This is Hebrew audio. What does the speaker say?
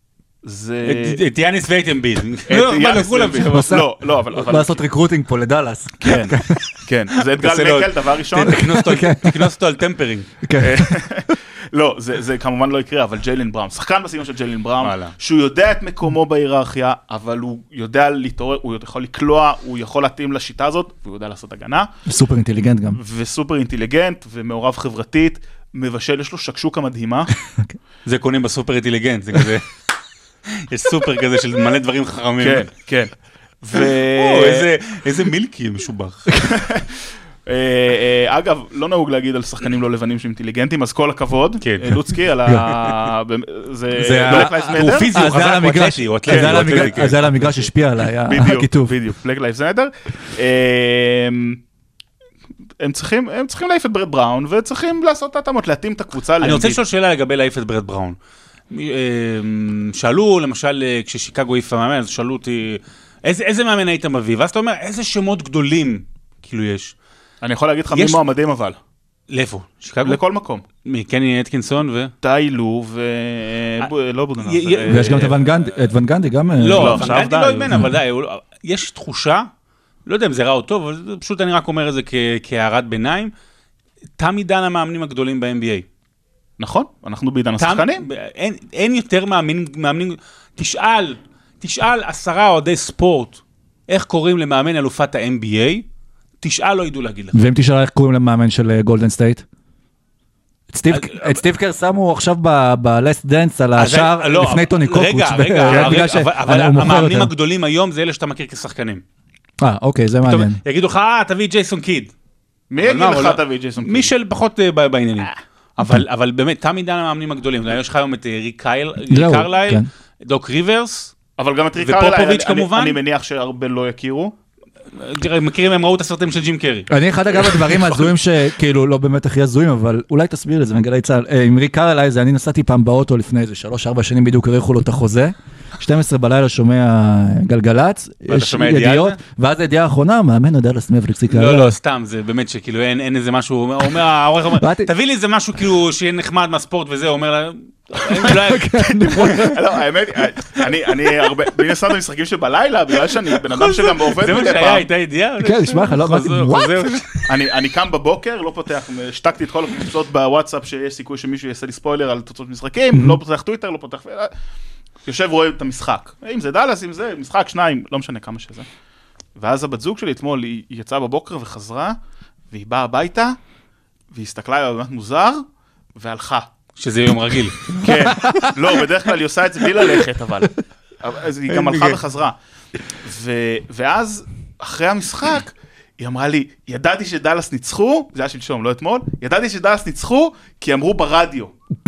זה... את- יאניס ואייטנביד. את לא. לא, לא, אבל... לעשות ריקרוטינג פה לדאלאס. כן, כן. זה את גל מקל, דבר ראשון. תקנוס אותו על- תקנוס אותו על טמפרינג. לא, זה, זה כמובן לא יקרה, אבל ג'יילן בראון, שחקן בסגנון של ג'יילן בראון. שהוא יודע את מקומו בהיררכיה, אבל הוא יודע להתעורר, הוא יכול לקלוע, הוא יכול להתאים לשיטה הזאת, והוא יודע לעשות הגנה, סופר אינטליגנט גם. וסופר אינטליגנט ומעורב חברתית, מבשל, יש לו שקשוקה מדהימה. זה קונים בסופר אינטליגנט, זה כזה... יש סופר כזה של מלא דברים חכמים. כן, כן. ו... או, איזה- איזה מילקי משובח. אה, אה, אגב, לא נהוג להגיד על שחקנים לא לבנים שהם אינטליגנטים, אז כל הכבוד, כן. אה, לוצקי, על ה... זה Lives הוא. פיזי, הוא חזק, על הוא המגרש. אתלטי, הוא אתלטי. על המגרש- אז על המגרש השפיע עליי, הכיתוב. בדיוק, Lives Matter. אמ, הם צריכים, הם צריכים להעיף את ברד בראון, וצריכים לעשות את ההתאמות, להתאים את הקבוצה אני רוצה. לשאול שאלה לגבי להעיף את ברד בראון. שאלו, למשל, כששיקגו העיפה מאמן, אז שאלו אותי, איזה איזה מאמן היית מביא? ואז אתה אומר, איזה שמות גדולים, כאילו יש. אני יכול להגיד לך מי מועמדים אבל, לאיפה? שיקגו? לכל מקום. מי, קני אטקינסון ו... טיילו ו... ב- לא בודנר. ויש גם את את ון גנדי גם... אה, לא, לא, עכשיו גנדי די, לא הוא- אימן, אבל די, לא- יש תחושה, לא יודע אם זה רע או טוב, אבל פשוט אני רק אומר את זה כהערת ביניים, תם עידן המאמנים הגדולים ב-NBA. נכון, אנחנו בעידן השחקנים. אין, יותר מאמנים, תשאל, תשאל עשרה אוהדי ספורט, איך קוראים למאמן אלופת ה-NBA, תשאל לא ידעו להגיד לך. ואם תשאל איך קוראים למאמן של אה, גולדן סטייט? את סטיב- קר שמו עכשיו ב-last dance על השער לא, לפני טוני קוקוץ'. רגע, רגע, אבל- המאמנים. הגדולים היום זה אלה שאתה מכיר כשחקנים. אה, אוקיי, זה מעניין. יגידו לך, אה, תביא ג'ייסון קיד. מי יגיד לך לא- תביא ג'ייסון מי קיד? של פחות אה, בעניינים. אבל אבל באמת, תם עידן המאמנים הגדולים. יש לך היום את אה, ריק קרלייל, כן. דוק ריברס, אבל גם את ריקר ופופוביץ' כמובן? אני מניח שהרבה לא יכירו. תראה, מכירים, הם ראו את הסרטים של ג'ים קרי. אני אחד אגב הדברים ההזויים שכאילו לא באמת הכי הזויים אבל אולי תסביר את זה מגלי צה"ל אה, עם ריק קרליי זה אני נסעתי פעם באוטו לפני איזה 3-4 שנים בדיוק האריכו לו את החוזה. 12 בלילה שומע גלגלצ, יש ידיעות, זה? ואז הידיעה האחרונה, מאמן הדאלאס מבריקס ריק לא. לא, סתם, זה באמת שכאילו אין אין איזה משהו, אומר- העורך אומר, תביא לי איזה משהו כאילו שיהיה נחמד מהספורט וזה, אומר לה, "אין, אולי- לא, האמת, אני, אני הרבה, מן הסתם משחקים שבלילה, בגלל שאני בן אדם שגם עובד זה מה מדי שהיה, פעם. הייתה ידיעה? כן, נשמע לך, לא אמרתי. אני, אני קם בבוקר, לא פותח, השתקתי את כל הקבוצות בוואטסאפ שיש סיכוי שמישהו יעשה לי ספוילר על תוצאות משחקים, לא פותח טוויטר, לא פותח... יושב רואה את המשחק. אם זה דאלאס, אם זה משחק, שניים, לא משנה כמה שזה. ואז הבת זוג שלי אתמול, היא יצאה בבוקר וחזרה, והיא באה הביתה, והיא הסתכלה עליי באמת מוזר, והלכה. שזה יום רגיל. כן, לא, בדרך כלל היא עושה את זה בלי ללכת, אבל. אבל- אז היא גם הלכה וחזרה. ו- ואז, אחרי המשחק, היא אמרה לי, ידעתי שדאלאס ניצחו, זה היה שלשום, לא אתמול, ידעתי שדאלאס ניצחו, כי אמרו ברדיו.